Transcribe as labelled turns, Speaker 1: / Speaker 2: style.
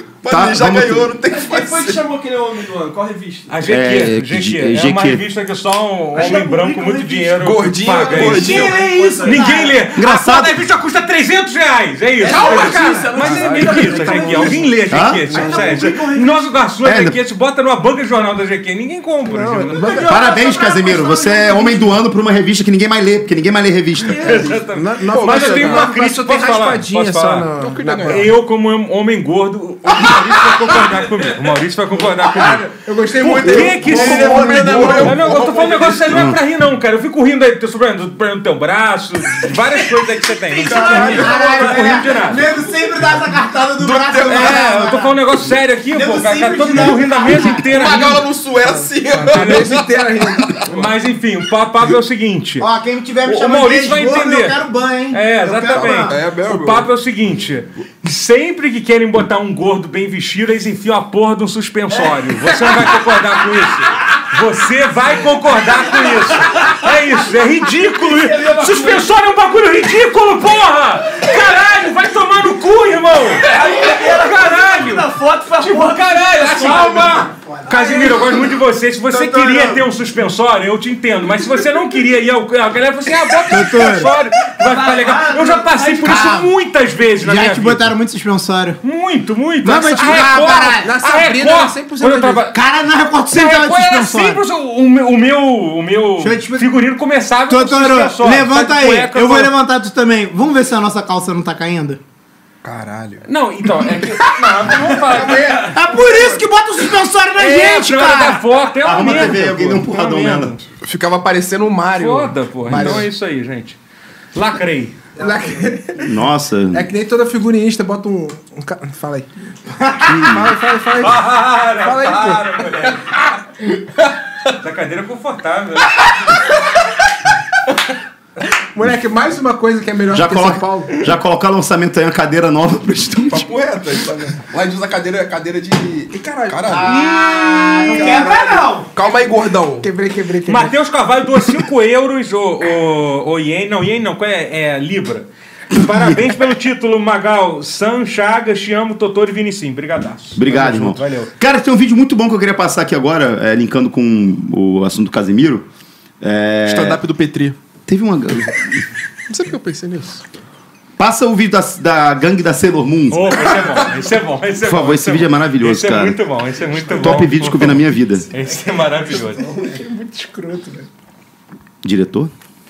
Speaker 1: Mas
Speaker 2: Tá,
Speaker 1: ele já
Speaker 2: vamos-
Speaker 1: ganhou, não tem o que
Speaker 3: Quem foi que
Speaker 1: fazer.
Speaker 3: chamou aquele homem do ano? Qual revista?
Speaker 4: A
Speaker 2: É,
Speaker 4: GQ, GQ. É,
Speaker 2: GQ.
Speaker 4: uma revista que só um homem branco, muito dinheiro.
Speaker 1: Gordinho,
Speaker 4: paga isso.
Speaker 1: gordinho.
Speaker 3: isso,
Speaker 4: Ninguém lê.
Speaker 2: Engraçado.
Speaker 4: A foda revista custa 300 reais. É isso.
Speaker 1: Calma, cara. é
Speaker 4: Mas ninguém lê isso, a GQ. Alguém lê a
Speaker 2: Hã?
Speaker 4: GQ. sério, sério. Nova garçom
Speaker 2: É,
Speaker 4: a GQ. Se bota numa banca de jornal da GQ. Ninguém compra. gente.
Speaker 2: Parabéns, Casimiro. Você é homem do ano pra uma revista que ninguém mais lê, porque ninguém mais lê revista.
Speaker 4: Exatamente.
Speaker 5: na-
Speaker 4: Pô, Mas eu tenho
Speaker 5: na-
Speaker 4: uma
Speaker 5: na-
Speaker 4: crítica.
Speaker 5: só tem
Speaker 4: Posso falar?
Speaker 5: raspadinha
Speaker 4: Posso
Speaker 5: só
Speaker 4: falar?
Speaker 5: na-
Speaker 1: Cuida, cara.
Speaker 4: Eu, como um homem gordo, o Maurício vai concordar comigo. O Maurício vai concordar comigo.
Speaker 5: Eu gostei
Speaker 4: Por
Speaker 5: muito.
Speaker 4: que que esse
Speaker 1: Vamos,
Speaker 4: negócio...
Speaker 1: vamos, vamos,
Speaker 4: Eu, não,
Speaker 1: vamos,
Speaker 4: eu tô falando um negócio sério, não é pra rir não, cara. Eu fico rindo aí do teu sobrenome, do problema do teu braço, de várias coisas aí que você tem. Não fico rindo, eu fico rindo de nada.
Speaker 6: Nego sempre dá essa cartada do, braço. do
Speaker 4: É, eu tô falando um negócio sério aqui, pô, cara. Tá todo mundo rindo a mesa inteira.
Speaker 1: Uma
Speaker 4: rindo.
Speaker 1: gaula no sul é assim.
Speaker 5: A mesa inteira rindo.
Speaker 4: Mas enfim, o papo é o seguinte.
Speaker 6: Ó, quem tiver me
Speaker 4: O
Speaker 6: chamando
Speaker 4: Maurício
Speaker 6: de
Speaker 4: vai
Speaker 6: gordo,
Speaker 4: entender.
Speaker 6: eu quero banho, hein?
Speaker 4: É,
Speaker 6: Eu quero
Speaker 4: exatamente.
Speaker 6: banho.
Speaker 1: É, meu,
Speaker 4: o
Speaker 1: meu.
Speaker 4: papo é o seguinte: sempre que querem botar um gordo bem vestido, eles enfiam a porra de um suspensório. Você não vai concordar com isso. Você vai concordar com isso. É isso, é ridículo. Suspensório é um bagulho ridículo, porra! Caralho, vai tomar no cu, irmão! Caralho!
Speaker 3: Na foto foi a
Speaker 4: Tipo, caralho, calma! Casimiro, eu gosto muito de você. Se você queria ter um suspensório, eu te entendo. Mas se você não queria ir ao. A galera falou assim: ah, bota um suspensório, vai ficar legal. Eu já passei por isso muitas vezes na minha
Speaker 6: Já te
Speaker 4: vida.
Speaker 6: botaram muito suspensório.
Speaker 4: Muito, muito.
Speaker 6: Não, mas
Speaker 4: A
Speaker 6: tipo,
Speaker 4: Record-
Speaker 6: ah, caralho,
Speaker 5: na
Speaker 4: a
Speaker 5: Sabrina
Speaker 4: Record,
Speaker 5: era 100%
Speaker 4: quando eu
Speaker 5: disso.
Speaker 4: tava-
Speaker 6: Cara, é na Record
Speaker 4: a
Speaker 6: sempre dava
Speaker 4: Record era
Speaker 6: suspensório.
Speaker 4: é sempre o, o meu, o meu, o meu
Speaker 6: Deixa eu te explicar.
Speaker 4: figurino começava com
Speaker 6: Totoro,
Speaker 4: suspensório.
Speaker 6: levanta
Speaker 4: Tá de
Speaker 6: aí.
Speaker 4: cueca,
Speaker 6: eu vou
Speaker 4: com-
Speaker 6: levantar tu também. Vamos ver se a nossa calça não tá caindo.
Speaker 1: Caralho.
Speaker 4: Não, então, é que. Não, não vou falar.
Speaker 6: É por isso que bota o suspensório na
Speaker 4: É,
Speaker 6: gente,
Speaker 4: a hora da
Speaker 6: cara.
Speaker 4: foto, é uma
Speaker 2: Arruma a
Speaker 4: merda.
Speaker 2: TV, alguém
Speaker 4: pô.
Speaker 2: deu um porradão
Speaker 4: É uma merda.
Speaker 2: nela.
Speaker 1: Ficava parecendo o Mario.
Speaker 4: Foda, porra. Então é isso aí, gente. Lacrei.
Speaker 5: Lá que-
Speaker 2: Nossa.
Speaker 5: É que nem toda figurinista bota um. um ca- Fala aí. Fala aí, fala aí, fala aí.
Speaker 4: Para,
Speaker 5: Fala aí,
Speaker 4: para, moleque. Essa cadeira é confortável.
Speaker 5: Moleque, mais uma coisa que é melhor
Speaker 2: Já
Speaker 5: que São Paulo.
Speaker 2: coloca, já coloca lançamento aí uma cadeira nova pro estúdio.
Speaker 1: Papo reto, aí, tá vendo? Lá a gente usa cadeira, cadeira de. Ih, caralho. Ah,
Speaker 6: Ah, Não quebra, não.
Speaker 1: Calma aí, gordão.
Speaker 5: Quebrei, quebrei, quebrei.
Speaker 4: Matheus Carvalho doou 5 euros, o, o, o Ien. Não, Ien não, qual é, é Libra. Parabéns pelo título, Magal. Sam Chagas, te amo, Totoro e Vinicim. Brigadaço.
Speaker 2: Obrigado, irmão. Cara, tem um vídeo muito bom que eu queria passar aqui agora, é, linkando com o assunto do Casimiro. É,
Speaker 1: Stand-up do Petri.
Speaker 2: Teve uma.
Speaker 1: Não sei porque eu pensei nisso.
Speaker 2: Passa o vídeo da, da gangue da Sailor Moon.
Speaker 4: Opa, esse é bom, esse é bom. Esse é
Speaker 2: Por favor,
Speaker 4: bom,
Speaker 2: esse vídeo é
Speaker 4: bom.
Speaker 2: maravilhoso,
Speaker 4: esse
Speaker 2: cara.
Speaker 4: é muito bom, esse é muito bom.
Speaker 2: Top vídeo que eu vi na minha vida.
Speaker 4: Esse é maravilhoso.
Speaker 2: Diretor?